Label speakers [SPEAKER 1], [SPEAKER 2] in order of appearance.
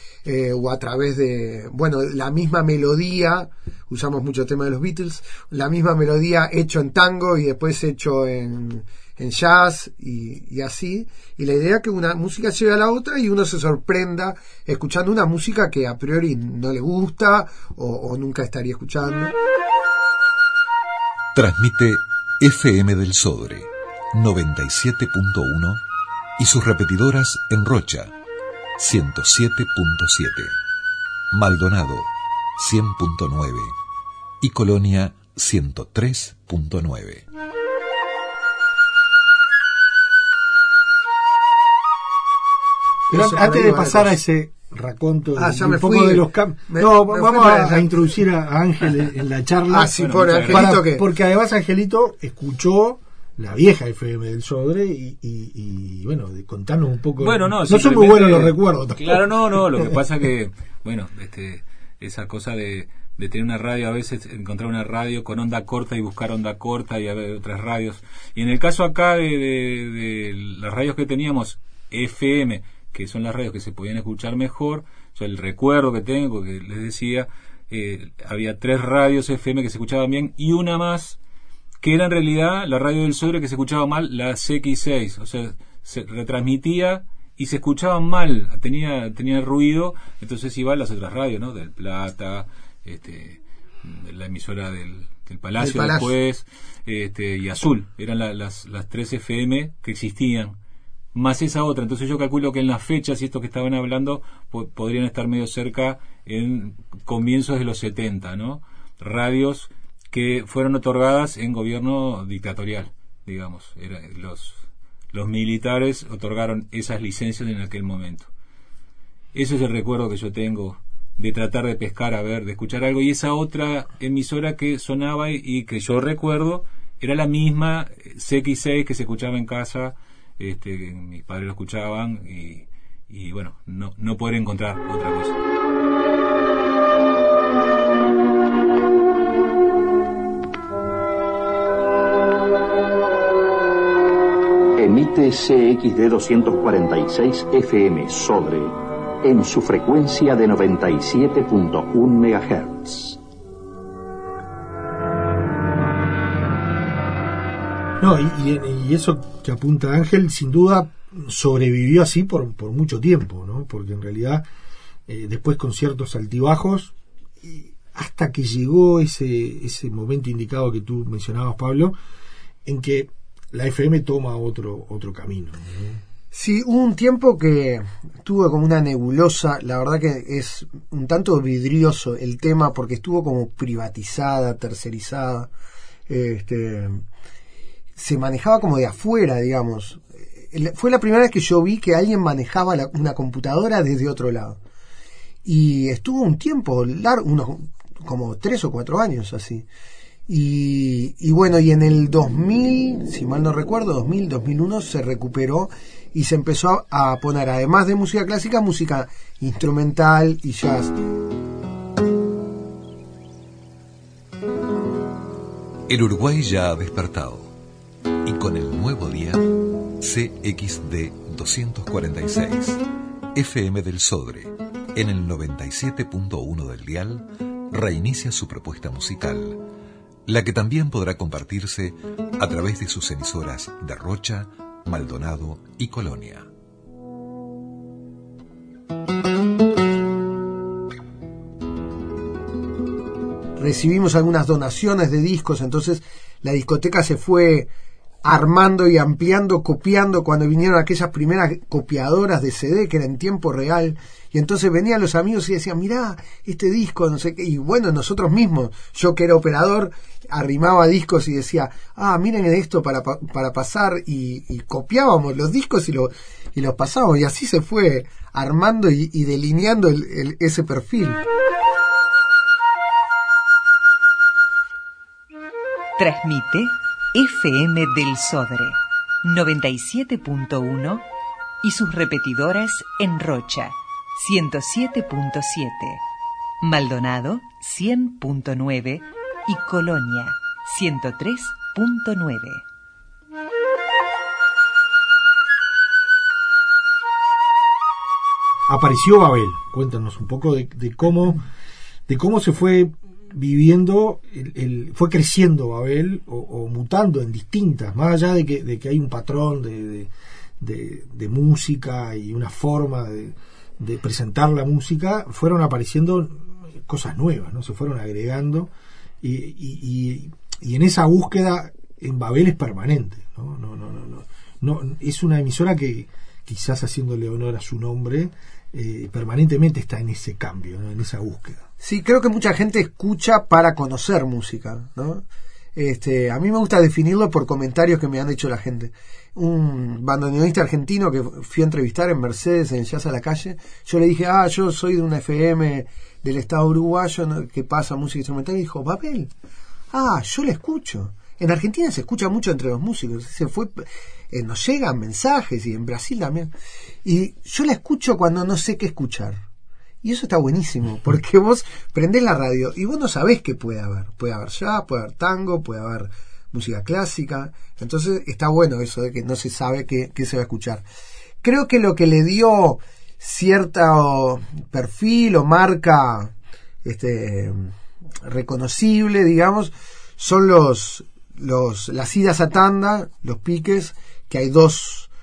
[SPEAKER 1] eh, o a través de, bueno, la misma melodía, usamos mucho el tema de los Beatles, la misma melodía hecho en tango y después hecho en, en jazz y, y, así. Y la idea es que una música lleve a la otra y uno se sorprenda escuchando una música que a priori no le gusta o, o nunca estaría escuchando.
[SPEAKER 2] Transmite FM del Sodre 97.1 y sus repetidoras en Rocha 107.7. Maldonado 100.9 y Colonia 103.9.
[SPEAKER 3] Pero antes de pasar a ese raconto
[SPEAKER 1] Ah, ya
[SPEAKER 3] un
[SPEAKER 1] me
[SPEAKER 3] poco
[SPEAKER 1] fui.
[SPEAKER 3] de los cambios. No,
[SPEAKER 1] me
[SPEAKER 3] vamos a, a introducir a Ángel en, la charla.
[SPEAKER 1] Ah, sí,
[SPEAKER 4] Bueno,
[SPEAKER 1] Angelito
[SPEAKER 3] Para-
[SPEAKER 1] que...
[SPEAKER 3] Porque además Angelito escuchó la vieja FM del Sodre y, y- y, bueno, de- contanos un poco.
[SPEAKER 4] Bueno, no,
[SPEAKER 3] no son muy buenos los recuerdos. tampoco.
[SPEAKER 4] Claro, no, no, lo que pasa que, bueno, este, esa cosa de, de tener una radio, a veces encontrar una radio con onda corta y buscar onda corta y a ver otras radios. Y en el caso acá de, de- de las radios que teníamos, FM, que son las radios que se podían escuchar mejor, yo el recuerdo que tengo, que les decía, eh, había tres radios FM que se escuchaban bien y una más que era en realidad la radio del Sodre que se escuchaba mal, la CX6, o sea, se retransmitía y se escuchaba mal, tenía tenía ruido, entonces iba a las otras radios, ¿no? Del Plata, este, de la emisora del, del Palacio, después, este, y Azul, eran la- las, las tres FM que existían, más esa otra, entonces yo calculo que en las fechas y esto que estaban hablando po- podrían estar medio cerca en comienzos de los 70, ¿no? Radios que fueron otorgadas en gobierno dictatorial, digamos. Era, los, los militares otorgaron esas licencias en aquel momento. Ese es el recuerdo que yo tengo de tratar de pescar, a ver, de escuchar algo. Y esa otra emisora que sonaba y, y que yo recuerdo era la misma eh, CX6 que se escuchaba en casa, este, mis padres lo escuchaban y, y bueno, no, no poder encontrar otra cosa.
[SPEAKER 5] Emite CXD 246 FM Sodre en su frecuencia de 97.1 MHz.
[SPEAKER 3] No, y, eso que apunta Ángel, sin duda sobrevivió así por, por mucho tiempo, ¿no? Porque en realidad, eh, después con ciertos altibajos, y hasta que llegó ese, ese momento indicado que tú mencionabas, Pablo, en que la FM toma otro, otro camino. ¿no?
[SPEAKER 1] Sí, hubo un tiempo que tuvo como una nebulosa, la verdad que es un tanto vidrioso el tema porque estuvo como privatizada, tercerizada, este, se manejaba como de afuera, digamos. El- Fue la primera vez que yo vi que alguien manejaba la- una computadora desde otro lado. Y estuvo un tiempo largo, unos como tres o cuatro años así. Y, y bueno, y en el 2000, si mal no recuerdo, 2000, 2001 se recuperó y se empezó a, a poner, además de música clásica, música instrumental y jazz.
[SPEAKER 2] El Uruguay ya ha despertado con el nuevo día CXD 246 FM del Sodre en el 97.1 del dial reinicia su propuesta musical, la que también podrá compartirse a través de sus emisoras de Rocha, Maldonado y Colonia.
[SPEAKER 1] recibimos algunas donaciones de discos, entonces la discoteca se fue armando y ampliando, copiando cuando vinieron aquellas primeras copiadoras de CD que era en tiempo real. Y entonces venían los amigos y decían mirá este disco no sé qué y bueno nosotros mismos yo que era operador arrimaba discos y decía ah miren esto para, pa- para pasar y, copiábamos los discos y, lo, y los pasábamos. Y así se fue armando y, delineando el- el- ese perfil.
[SPEAKER 6] Transmite FM del Sodre 97.1 y sus repetidoras en Rocha 107.7, Maldonado 100.9 y Colonia 103.9.
[SPEAKER 3] apareció Babel. Cuéntanos un poco de, de cómo de cómo se fue viviendo, el, el- fue creciendo Babel o, o mutando en distintas, más allá de que, de que hay un patrón de, de- música y una forma de, de presentar la música, fueron apareciendo cosas nuevas, ¿no? Se fueron agregando y, y- y- y en esa búsqueda en Babel es permanente, ¿no? No, no, no, no. No, es una emisora que quizás haciéndole honor a su nombre eh, permanentemente está en ese cambio, ¿no? en esa búsqueda.
[SPEAKER 1] Sí, creo que mucha gente escucha para conocer música, ¿no? Este, a mí me gusta definirlo por comentarios que me han hecho la gente. Un bandoneonista argentino que fui a entrevistar en Mercedes, en Jazz a la calle, yo le dije, ah, yo soy de una FM del Estado uruguayo que pasa música instrumental, y dijo, Babel, ah, yo la escucho. En Argentina se escucha mucho entre los músicos, se fue, eh, nos llegan mensajes y en Brasil también. Y yo la escucho cuando no sé qué escuchar. Y eso está buenísimo, porque vos prendés la radio y vos no sabés qué puede haber. Puede haber jazz, puede haber tango, puede haber música clásica. Entonces está bueno eso de que no se sabe qué, qué se va a escuchar. Creo que lo que le dio cierto perfil o marca este reconocible, digamos, son los, los las idas a tanda, los piques, que hay dos,